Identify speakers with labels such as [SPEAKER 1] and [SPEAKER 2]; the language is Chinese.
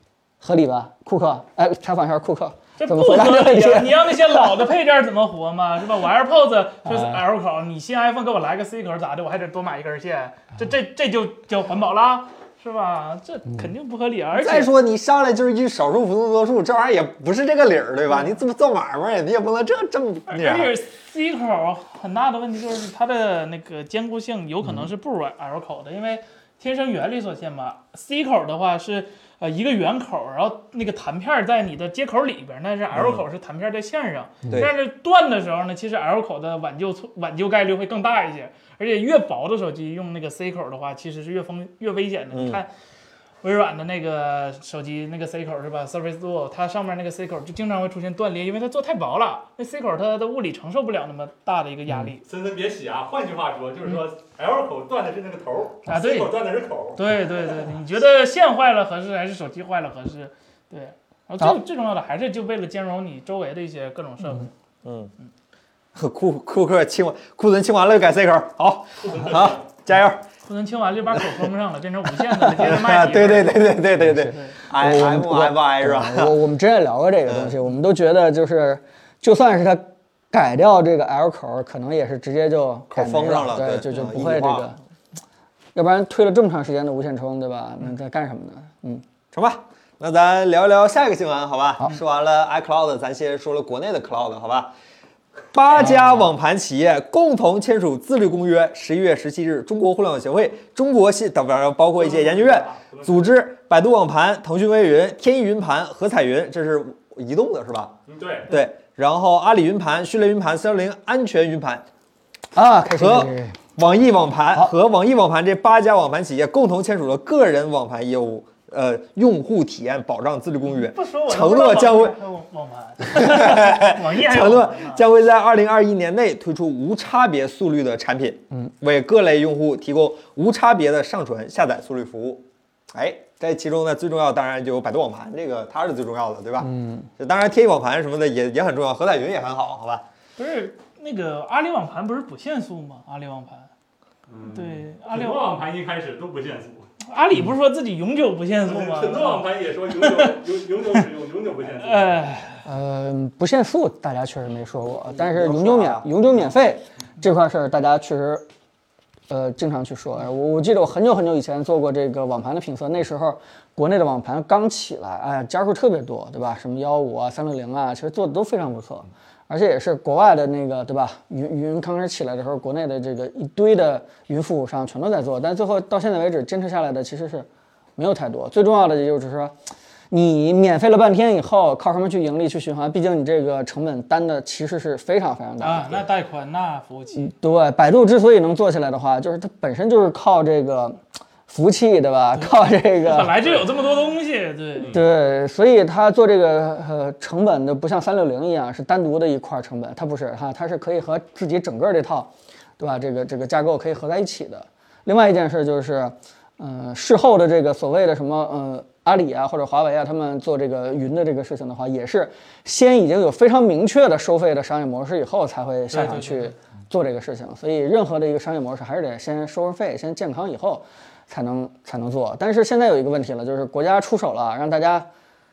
[SPEAKER 1] 合理吧？库克，哎，采访一下库克
[SPEAKER 2] 这
[SPEAKER 1] 怎
[SPEAKER 2] 不
[SPEAKER 1] 么回答这个哎
[SPEAKER 2] 合
[SPEAKER 1] 问
[SPEAKER 2] 理
[SPEAKER 1] 题？
[SPEAKER 2] 啊！你让那些老的配件儿怎么活嘛，是吧？我 AirPods 就是 L 口，你新 iPhone 给我来个 C 口咋的？我还得多买一根线，这这这就叫环保啦，是吧？这
[SPEAKER 1] 嗯
[SPEAKER 2] 肯定不合理啊，而
[SPEAKER 3] 再
[SPEAKER 2] 且
[SPEAKER 3] 说你上来就是一句少数服从多数，这玩意儿也不是这个理儿，对吧？你怎么做买卖，你也不能这这么
[SPEAKER 2] 而
[SPEAKER 3] 那啥。
[SPEAKER 2] 且 C 口很大的问题就是它的那个坚固性有
[SPEAKER 3] 嗯
[SPEAKER 2] 可能是不如 L 口的，因为天生原理所限嘛。C 口的话是呃一个圆口，然后那个弹片儿在你的接口里边儿，但是 L 口是弹片儿在线上。
[SPEAKER 3] 嗯对
[SPEAKER 2] 但是断的时候呢，其实 L 口的挽救错挽救概率会更大一些，而且越薄的手机用那个 C 口的话，其实是越风越危险的。
[SPEAKER 3] 嗯
[SPEAKER 2] 你看。微软的那个手机那个 C 口是吧？Surface Duo，它上面那个 C 口就经常会出现断裂，因为它做太薄了，那 C 口它的物理承受不了那么大的一个压力。
[SPEAKER 4] 森森别洗啊！换句话说，就是说 L 口断的是那个头
[SPEAKER 2] 啊对
[SPEAKER 4] ，C 口断的是
[SPEAKER 3] 嗯
[SPEAKER 4] 口。
[SPEAKER 2] 对对对，你觉得线坏了合适还是手机坏了合适？对，然后
[SPEAKER 1] 好
[SPEAKER 2] 最最重要的还是就为了兼容你周围的一些各种设
[SPEAKER 3] 嗯
[SPEAKER 2] 备。
[SPEAKER 3] 库库克清完库存清完了就改 C 口，好，好，加 油！
[SPEAKER 2] 库存清完就把口封上了，变成无线 的了，接着卖你。
[SPEAKER 3] 对对对对对对对
[SPEAKER 2] 对
[SPEAKER 3] ，I
[SPEAKER 1] 我
[SPEAKER 3] 哎 M M I 是吧？
[SPEAKER 1] 对嗯我我们之前也聊过这个
[SPEAKER 3] 嗯
[SPEAKER 1] 东西，我们都觉得就是，就算是它改掉这个 L 口儿，可能也是直接就改
[SPEAKER 3] 口封
[SPEAKER 1] 没
[SPEAKER 3] 上了
[SPEAKER 1] 对，
[SPEAKER 3] 对
[SPEAKER 1] 就就
[SPEAKER 3] 嗯
[SPEAKER 1] 不
[SPEAKER 3] 一体
[SPEAKER 1] 会这
[SPEAKER 3] 化
[SPEAKER 1] 个，要不然推了这么长时间的无线充，对吧？那在干什么呢？嗯，
[SPEAKER 3] 成吧。那咱聊一聊下一个新闻，好吧？
[SPEAKER 1] 好
[SPEAKER 3] 说完了 iCloud，咱先说了国内的 Cloud，好吧？八家网盘企业共同签署自律公约。十一月十七日，中国互联网协会、中国系等等，包括一些研究院
[SPEAKER 1] 嗯
[SPEAKER 3] 组织，百度网盘、腾讯微云、天翼云盘、和彩云，这是移动的是吧？
[SPEAKER 4] 嗯，对，
[SPEAKER 3] 对。然后阿里云盘、迅雷云盘、三六零安全云盘
[SPEAKER 1] 啊，开始
[SPEAKER 3] 和网易网盘
[SPEAKER 1] 好
[SPEAKER 3] 和网易网盘这八家网盘企业共同签署了个人网盘业务呃用户体验保障自律公约
[SPEAKER 2] 不，说我
[SPEAKER 3] 承诺将会
[SPEAKER 2] 网盘， 网易还有
[SPEAKER 3] 承
[SPEAKER 2] 网
[SPEAKER 3] 诺
[SPEAKER 2] 盘呢
[SPEAKER 3] 将会在二零二一年内推出无差别速率的产品，嗯，为各类用户提供无差别的上传、下载速率服务。哎，在其中呢，最重要当然就有百度网盘，这个它是最重要的，对吧？嗯，当然天翼网盘什么的也也很重要，何彩云也很好，好吧？
[SPEAKER 2] 不是那个阿里网盘不是不限速吗？阿里网盘，对，阿
[SPEAKER 4] 很
[SPEAKER 2] 里
[SPEAKER 4] 多网盘一开始都不限速，
[SPEAKER 2] 阿里不是说自己永久不限速吗？
[SPEAKER 4] 很多网盘也说永久永永久使用，永久不限 速。
[SPEAKER 2] 哎，
[SPEAKER 1] 呃，不限速大家确实没说过，但是
[SPEAKER 3] 不
[SPEAKER 1] 永
[SPEAKER 3] 说
[SPEAKER 1] 久
[SPEAKER 3] 啊
[SPEAKER 1] 免永久免费这块事儿，大家确实呃经常去说。我我记得我很久很久以前做过这个网盘的评测，那时候国内的网盘刚起来，哎，家数特别多，对吧？什么幺五啊、三六零啊，其实做的都非常不错，而且也是国外的那个，对吧？云云刚开始起来的时候，国内的这个一堆的云服务商全都在做，但最后到现在为止坚持下来的其实是没有太多。最重要的就是说。你免费了半天以后，靠什么去盈利去循环？毕竟你这个成本担的其实是非常非常大的。
[SPEAKER 2] 啊，那带宽，那服务器，
[SPEAKER 1] 对，百度之所以能做起来的话，就是它本身就是靠这个服务器，对吧？靠这
[SPEAKER 2] 本
[SPEAKER 1] 个，
[SPEAKER 2] 来就有这么多东西，对，
[SPEAKER 1] 对，所以它做这个呃成本的不像三六零一样是单独的一块成本，它不是哈，它是可以和自己整个这套，对吧？这个这个架构可以合在一起的。另外一件事就是，嗯，事后的这个所谓的什么，呃，阿里啊或者华为啊，他们做这个云的这个事情的话，也是先已经有非常明确的收费的商业模式以后，才会下场去做这个事情。所以，任何的一个商业模式还是得先收上费，先健康以后才能才能做。但是现在有一个问题了，就是国家出手了，让大家